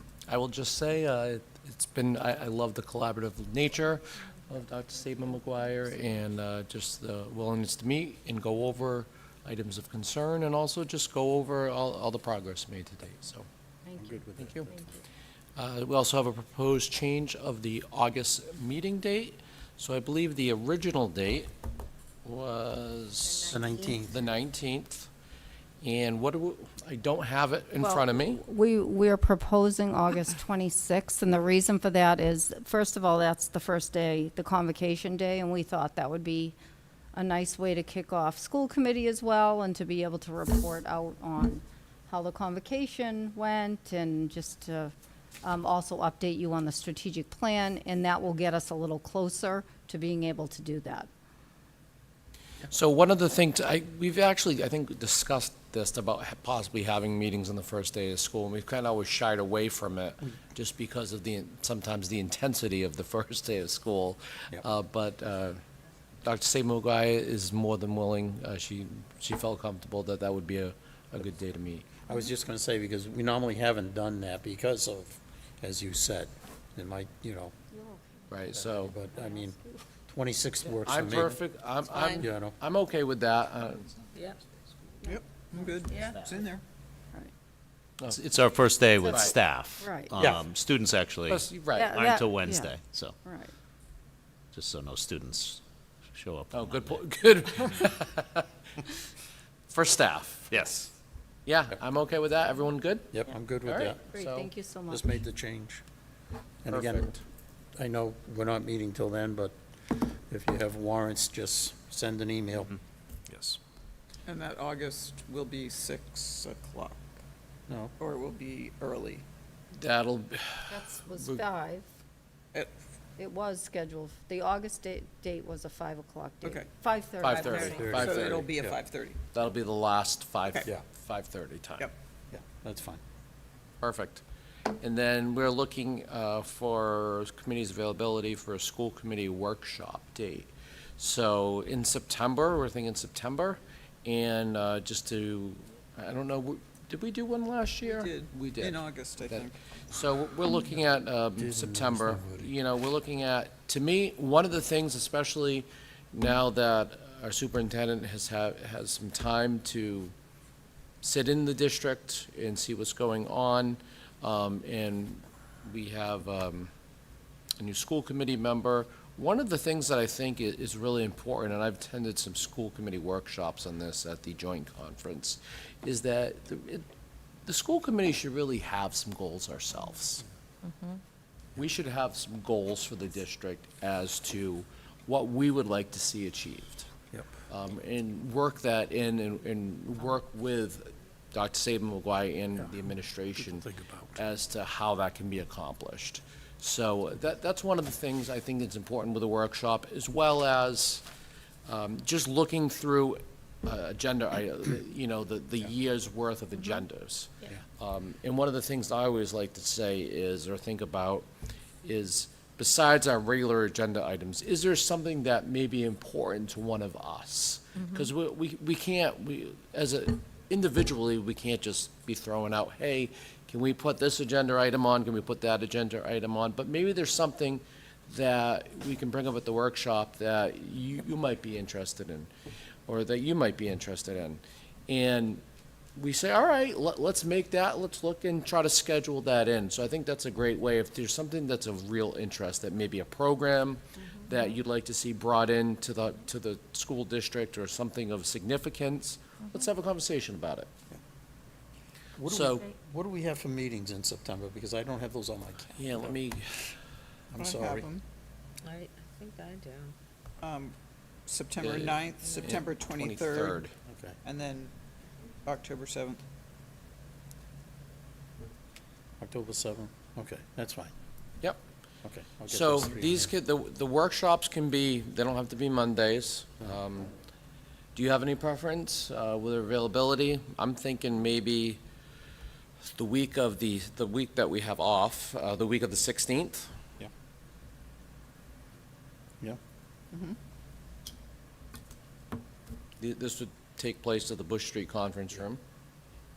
I will just say, uh, it- it's been, I, I love the collaborative nature of Dr. Saban McGuire and uh, just the willingness to meet and go over items of concern and also just go over all, all the progress made to date, so, I'm Thank you. good with that. thank you. Thank you. Uh, We also have a proposed change of the August meeting date. So I believe the original date was The 19th. the 19th. And what, do we- I don't have it in front of me. We, we're proposing August 26th, and the reason for that is, first of all, that's the first day, the convocation day, and we thought that would be a nice way to kick off school committee as well, and to be able to report out on how the convocation went, and just to um, also update you on the strategic plan, and that will get us a little closer to being able to do that. So one other thing, to- I, we've actually, I think, discussed this about ha- possibly having meetings on the first day of school, and we've kind of always shied away from it, Mm. just because of the, sometimes the intensity of the first day of school. Yep. Uh, But uh, Dr. Saban Maguire is more than willing, uh, she, she felt comfortable that that would be a, a good day to meet. I was just gonna say, because we normally haven't done that because of, as you said, it might, you know, Right, so, but I mean, twenty-sixth works for I'm me. perfect, I'm, I'm, Yeah, I know. I'm okay with that. Uh, Yep, I'm good. Yeah. It's in there. It's- It's our first day with Right. staff. Right. Yeah. Um, Students actually plus, Right, Yeah. aren't that- until yeah. Wednesday, so, Right. just so no students show up. oh, on good, Monday. po- good. For staff, Yes. yeah, I'm okay with that, everyone good? Yep, I'm good with All that. right. Great, So- thank you so much. Just made the change. And again, Perfect. I know we're not meeting till then, but if you have warrants, just send an email. Mm-hmm. Yes. And that August will be six o'clock, No, or it will be early. That'll, That was we- five. At- It was scheduled, the August date, date was a five o'clock date. Okay. Five thirty. 5:30. So 5:30, it'll be at yeah. five thirty. That'll be the last five, Okay. Yeah. five thirty time. Yep. yeah, that's fine. Perfect. And then we're looking uh, for committee's availability for a school committee workshop date. So in September, we're thinking September, and uh, just to, I don't know, w- did we do one last year? We did. In August, I That- think. So we're looking at um, September, you know, we're looking at, to me, one of the things, especially now that our superintendent has had, has some time to sit in the district and see what's going on, um, and we have um, a new school committee member. One of the things that I think i- is really important, and I've attended some school committee workshops on this at the joint conference, is that the- it- the school committee should really have some goals ourselves. Mm-hmm. We should have some goals for the district as to what we would like to see achieved. Yep. Um, And work that in and, and work with Dr. Saban McGuire and the administration Good to think about. as to how that can be accomplished. So uh, that, that's one of the things I think that's important with the workshop, as well as um, just looking through uh, agenda, I- you know, the, the year's worth of Mm-hmm. agendas. Um, And one of the things I always like to say is, or think about, is besides our regular agenda items, is there something that may be important to one of us? Because we, we we can't, we, as a, individually, we can't just be throwing out, hey, can we put this agenda item on, can we put that agenda item on? But maybe there's something that we can bring up at the workshop that you, you might be interested in, or that you might be interested in. And we say, all right, let, let's make that, let's look and try to schedule that in. So I think that's a great way, if there's something that's of real interest, that maybe a program that you'd like to see brought in to the, to the school district or something of significance, let's have a conversation about it. What do we- So- What do we have for meetings in September? Because I don't have those on my calendar. Yeah, let me, I'm I have sorry. 'em. I, I think I do. Um, September Yeah. ninth, September twenty-third, twenty-third. Okay. and then October seventh. October seventh, okay, that's fine, Yep. okay. I'll get So those three in these there. could, the, the workshops can be, they don't have to be Mondays. Um, Do you have any preference uh, with availability? I'm thinking maybe the week of the, the week that we have off, uh, the week of the 16th. Yeah, Th- This would take place at the Bush Street Conference Room.